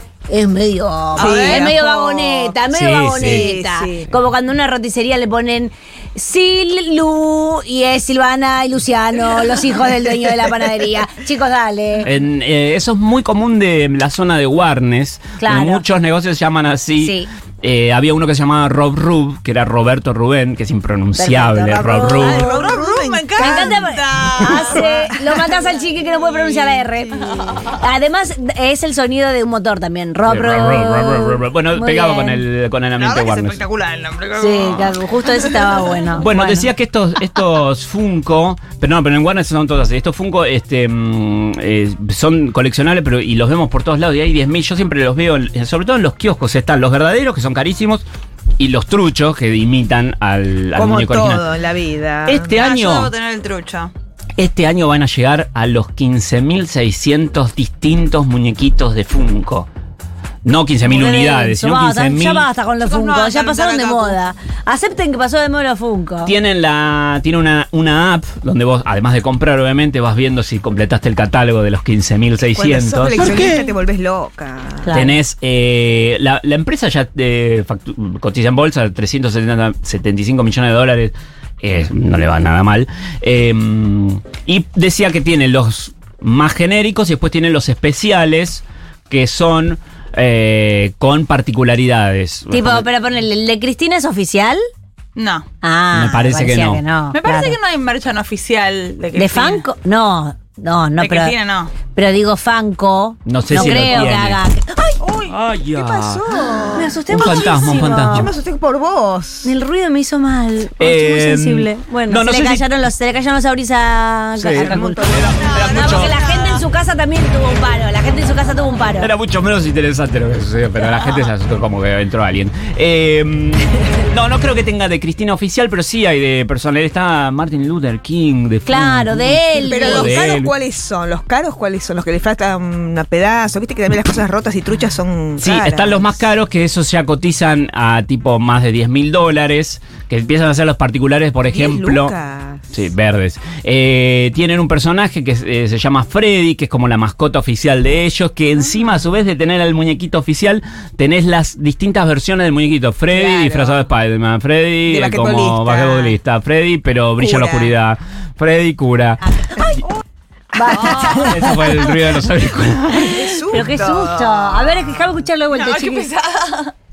es medio, Sí, es ajo. medio vagoneta, medio Sí, vagoneta. sí. Sí, sí. Como cuando a una roticería le ponen Silu y es Silvana y Luciano, los hijos del dueño de la panadería. Chicos, dale. En, eh, eso es muy común de la zona de Warnes. Claro. Muchos negocios se llaman así. Sí. Eh, había uno que se llamaba Rob Rub, que era Roberto Rubén, que es impronunciable. Perfecto, Rob Rob Rub. Rub. Ay, Rob Room, me Me encanta. encanta porque hace, lo matas al chique que no puede pronunciar la R. Además, es el sonido de un motor también. Rob, Sí, Rob Rub, Rob Rub, Rob Rub. Bueno, Muy pegaba bien. con el, con el La ambiente verdad que es Warnes. espectacular el nombre. Sí, claro, justo eso estaba bueno. Bueno, decía que estos, estos Funko, pero no, pero en Warner son todos así. Estos Funko este, mm, eh, son coleccionables pero, y los vemos por todos lados y hay 10.000. Yo siempre los veo, en- sobre todo en los kioscos, están los verdaderos que son carísimos y los truchos que imitan al, al Como muñeco todo original. en la vida. Este Ah, Yo año, debo tener el trucho. este año van a llegar a los 15.600 distintos muñequitos de Funco. No 15.000 unidades, Denso, sino basta, Ya 15.000. basta con los Chicos, no Funko, ya hagan pasaron de tanta cacu. moda. Acepten que pasó de moda los Funko. Tienen la, tiene una, una app donde vos, además de comprar, obviamente, vas viendo si completaste el catálogo de los Cuando sos 15.600. coleccionista te volvés loca. Claro. Tenés, eh, la, la empresa ya eh, factu- cotiza en bolsa 375 millones de dólares, eh, no le va nada mal. Eh, y decía que tiene los más genéricos y después tiene los especiales que son eh, con particularidades. Tipo, Como- pero ponele, ¿el de Cristina es oficial? No. Ah, Me parece que parecía no. Me parece claro. que no hay merchan oficial de Cristina. ¿De Funko? No, no, no, de pero. Cristina no. Pero digo Funko. No sé si lo creo que tiene. haga. Uy, Ay, ya. ¿qué pasó? Me asusté Un fantasma, un muchísimo. Yo fantasma. me asusté por vos. El ruido me hizo mal. Ay, estoy muy Eh, sensible. Bueno, no, no se, le sé si- callaron los, se le callaron los auris a, a Cancún. Era No, mucho- porque la gente en su casa también tuvo un paro. La gente en su casa tuvo un paro. Era mucho menos interesante lo que sucedió, pero la gente se asustó como que entró alguien. Eh, no, no creo que tenga de Cristina oficial, pero sí hay de personal. Está Martin Luther King, de Claro, Fun- de él. Pero Lo los de caros, él. ¿cuáles son? ¿Los caros cuáles son? Los que le faltan a pedazos. Viste que también las cosas rotas y truchas son. Sí, caras. están los más caros, que esos ya cotizan a tipo más de 10 mil dólares, que empiezan a ser los particulares, por Diez ejemplo. lucas. Sí, verdes. Eh, tienen un personaje que eh, se llama Freddy, que es como la mascota oficial de ellos, que encima a su vez de tener al muñequito oficial, tenés las distintas versiones del muñequito. Freddy Claro. disfrazado de Spider-Man, Freddy De eh, como basquetbolista. basquetbolista, Freddy pero brilla en la Cura. Ah. oscuridad, Freddy cura. Basta. Eso fue el ruido de los auriculares. ¡Qué susto! Pero qué susto. A ver, déjame escucharlo de vuelta, qué chiquis. pesada.